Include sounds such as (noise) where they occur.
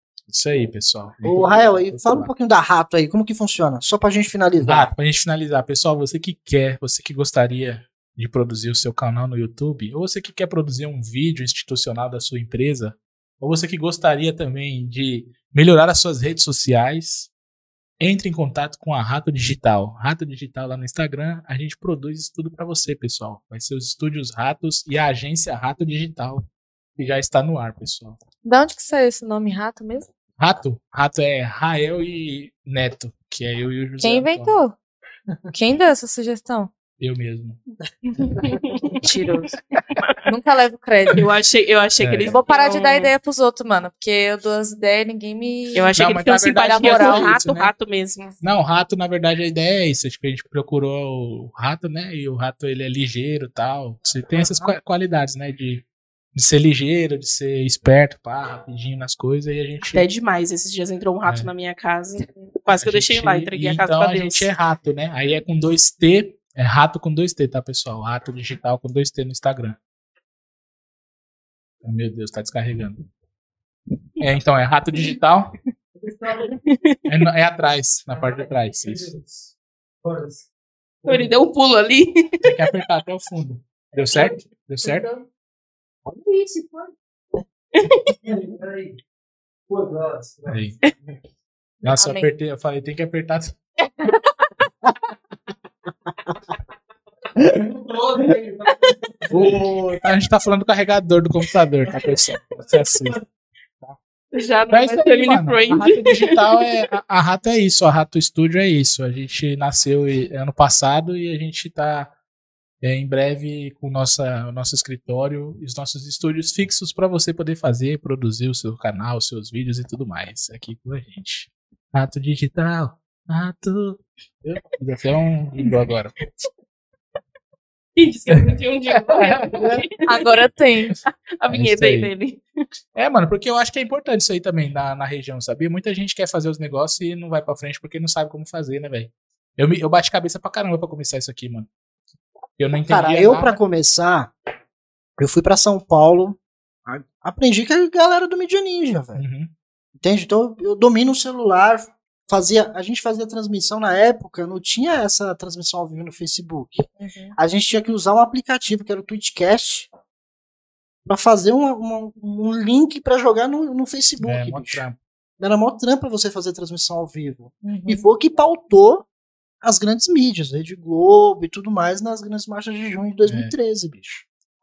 Isso aí, pessoal. Ô, Rael, e Vamos fala um lá. pouquinho da rato aí. Como que funciona? Só pra gente finalizar. Ah, pra gente finalizar, pessoal, você que quer, você que gostaria de produzir o seu canal no YouTube, ou você que quer produzir um vídeo institucional da sua empresa, ou você que gostaria também de melhorar as suas redes sociais, entre em contato com a Rato Digital. Rato Digital lá no Instagram, a gente produz isso tudo pra você, pessoal. Vai ser os estúdios Ratos e a agência Rato Digital, que já está no ar, pessoal. Da onde que saiu esse nome rato mesmo? Rato? Rato é Rael e Neto, que é eu e o José. Quem Antônio. inventou? Quem deu essa sugestão? Eu mesmo. Mentiroso. Nunca levo crédito. Eu achei, eu achei que É. eles. Eu vou parar de tinham- dar ideia pros outros, mano. Porque eu dou as ideias e ninguém me. Eu achei Não, que mas eles tinham na verdade simpatia é com o moral rato, isso, né? rato mesmo. Não, o rato, na verdade, a ideia é isso. Acho que a gente procurou o rato, né? E o rato, ele é ligeiro e tal. Você tem essas qua- qualidades, né? De, de ser ligeiro, de ser esperto, pá, rapidinho nas coisas. E a gente... Até demais. Esses dias entrou um rato É. na minha casa. Quase que eu a deixei gente- lá, entreguei a casa então, pra a Deus. gente é rato, né? Aí é com 2T. É rato com 2T, tá, pessoal? Rato digital com 2T no Instagram. Oh, Meu Deus, tá descarregando. É, então, é rato digital. É, na- é atrás, na parte de trás. Isso. Horas. Ele deu um pulo ali. Tem que apertar até o fundo. Deu certo? Deu certo? Olha isso, pai. Peraí, peraí. Pô, nossa. Aí. (laughs) Nossa, eu Amém. apertei, eu falei, tem que apertar. (laughs) Ô, a gente tá falando do carregador do computador, tá, pessoal? Você assusta. Já não Mas vai isso ser aí, mini mano, a friend. Rato Digital é. A, a Rato é isso, a Rato Studio é isso. A gente nasceu e- ano passado e a gente tá é, em breve com nossa, o nosso escritório e os nossos estúdios fixos pra você poder fazer, produzir o seu canal, os seus vídeos e tudo mais aqui com a gente. Rato Digital, Rato. Eu fiz até um jingle agora. Ih, Diz que eu senti um dia. Agora tem. (laughs) A É isso vinheta aí aí. dele. É, mano, porque eu acho que é importante isso aí também na, na região, sabia? Muita gente quer fazer os negócios e não vai pra frente porque não sabe como fazer, né, velho? Eu, me- eu bati cabeça pra caramba pra começar isso aqui, mano. Eu não entendi. Cara, eu pra começar, eu fui pra São Paulo, a- aprendi com a galera do Media Ninja, velho. Uhum. Entende? Então eu domino o celular, fazia, a gente fazia transmissão na época, não tinha essa transmissão ao vivo no Facebook. Uhum, A gente tinha que usar um aplicativo que era o Twitchcast pra fazer uma- uma- um link pra jogar no, no Facebook. É, mó bicho. trampo. Era mó trampa você fazer transmissão ao vivo. uhum. E foi o que pautou as grandes mídias, Rede Globo e tudo mais, nas grandes marchas de É. junho de 2013, bicho.